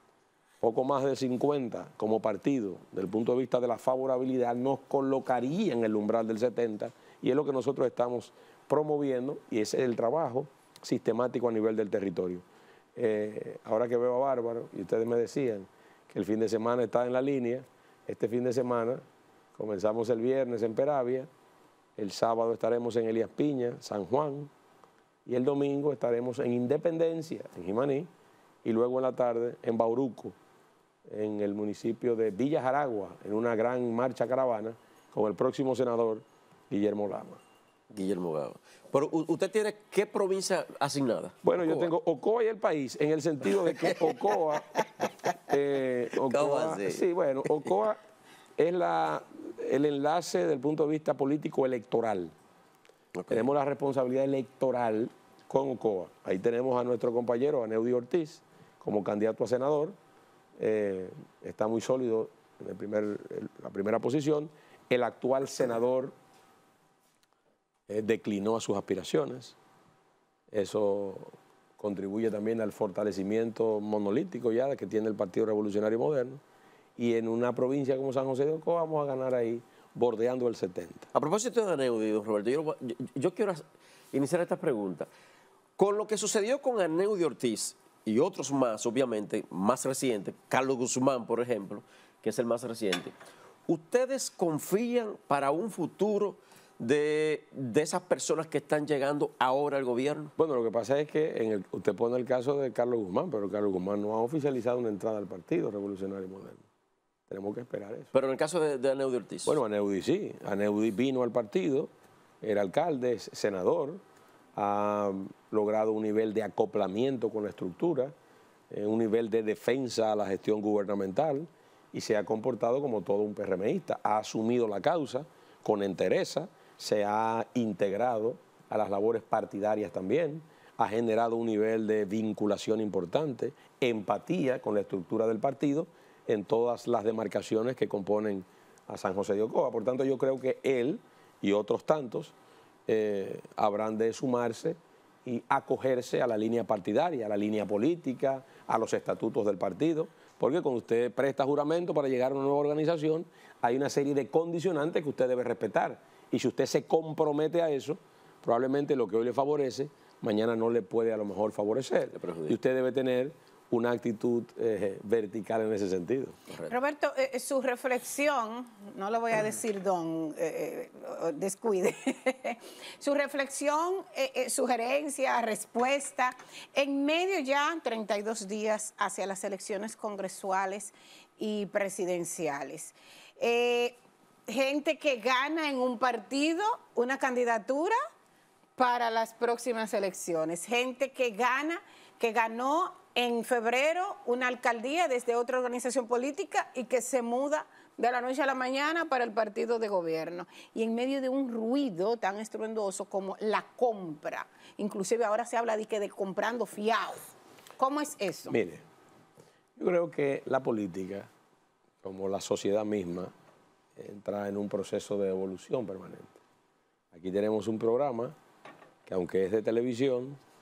poco más de 50 como partido, del punto de vista de la favorabilidad, nos colocaría en el umbral del 70 y es lo que nosotros estamos promoviendo y es el trabajo sistemático a nivel del territorio. Eh, ahora que veo a Bárbaro y ustedes me decían que el fin de semana está en la línea, este fin de semana comenzamos el viernes en Peravia, el sábado estaremos en Elías Piña, San Juan y el domingo estaremos en Independencia, en Jimaní, y luego en la tarde en Bauruco, en el municipio de Villa Jaragua, en una gran marcha caravana con el próximo senador Guillermo Lama. Guillermo Gaba. Pero usted tiene qué provincia asignada? Bueno, yo tengo Ocoa y el país, en el sentido de que Ocoa, eh, ¿Cómo Ocoa sí, bueno, Ocoa es la, el enlace del punto de vista político electoral. Tenemos la responsabilidad electoral con Ocoa. Ahí tenemos a nuestro compañero Aneudi Ortiz como candidato a senador. Eh, está muy sólido en el primer, la primera posición. El actual senador eh, declinó a sus aspiraciones. Eso contribuye también al fortalecimiento monolítico ya que tiene el Partido Revolucionario Moderno. Y en una provincia como San José de Ocoa vamos a ganar ahí bordeando el 70. A propósito de Aneudi, don Roberto, yo, yo quiero iniciar esta pregunta. Con lo que sucedió con Aneudi Ortiz y otros más, obviamente, más recientes, Carlos Guzmán, por ejemplo, que es el más reciente, ¿ustedes confían para un futuro de, esas personas que están llegando ahora al gobierno? Bueno, lo que pasa es que en el, usted pone el caso de Carlos Guzmán, pero Carlos Guzmán no ha oficializado una entrada al Partido Revolucionario Moderno. Tenemos que esperar eso. Pero en el caso de, de Aneudi Ortiz. Bueno, Aneudi sí. Aneudi vino al partido, era alcalde, senador, ha logrado un nivel de acoplamiento con la estructura, eh, un nivel de defensa a la gestión gubernamental y se ha comportado como todo un PRMista. Ha asumido la causa con entereza, se ha integrado a las labores partidarias también, ha generado un nivel de vinculación importante, empatía con la estructura del partido en todas las demarcaciones que componen a San José de Ocoa. Por tanto, yo creo que él y otros tantos eh, habrán de sumarse y acogerse a la línea partidaria, a la línea política, a los estatutos del partido, porque cuando usted presta juramento para llegar a una nueva organización, hay una serie de condicionantes que usted debe respetar. Y si usted se compromete a eso, probablemente lo que hoy le favorece, mañana no le puede a lo mejor favorecer. Y usted debe tener una actitud eh, vertical en ese sentido. Roberto, eh, eh, su reflexión, no lo voy a decir don, descuide, su reflexión, sugerencia, respuesta, en medio ya 32 días hacia las elecciones congresuales y presidenciales. gente que gana en un partido una candidatura para las próximas elecciones, gente que gana, que ganó en febrero una alcaldía desde otra organización política y que se muda de la noche a la mañana para el partido de gobierno. Y en medio de un ruido tan estruendoso como la compra, inclusive ahora se habla de que de comprando fiado. ¿Cómo es eso? Mire, yo creo que la política, como la sociedad misma, entra en un proceso de evolución permanente. Aquí tenemos un programa que aunque es de televisión,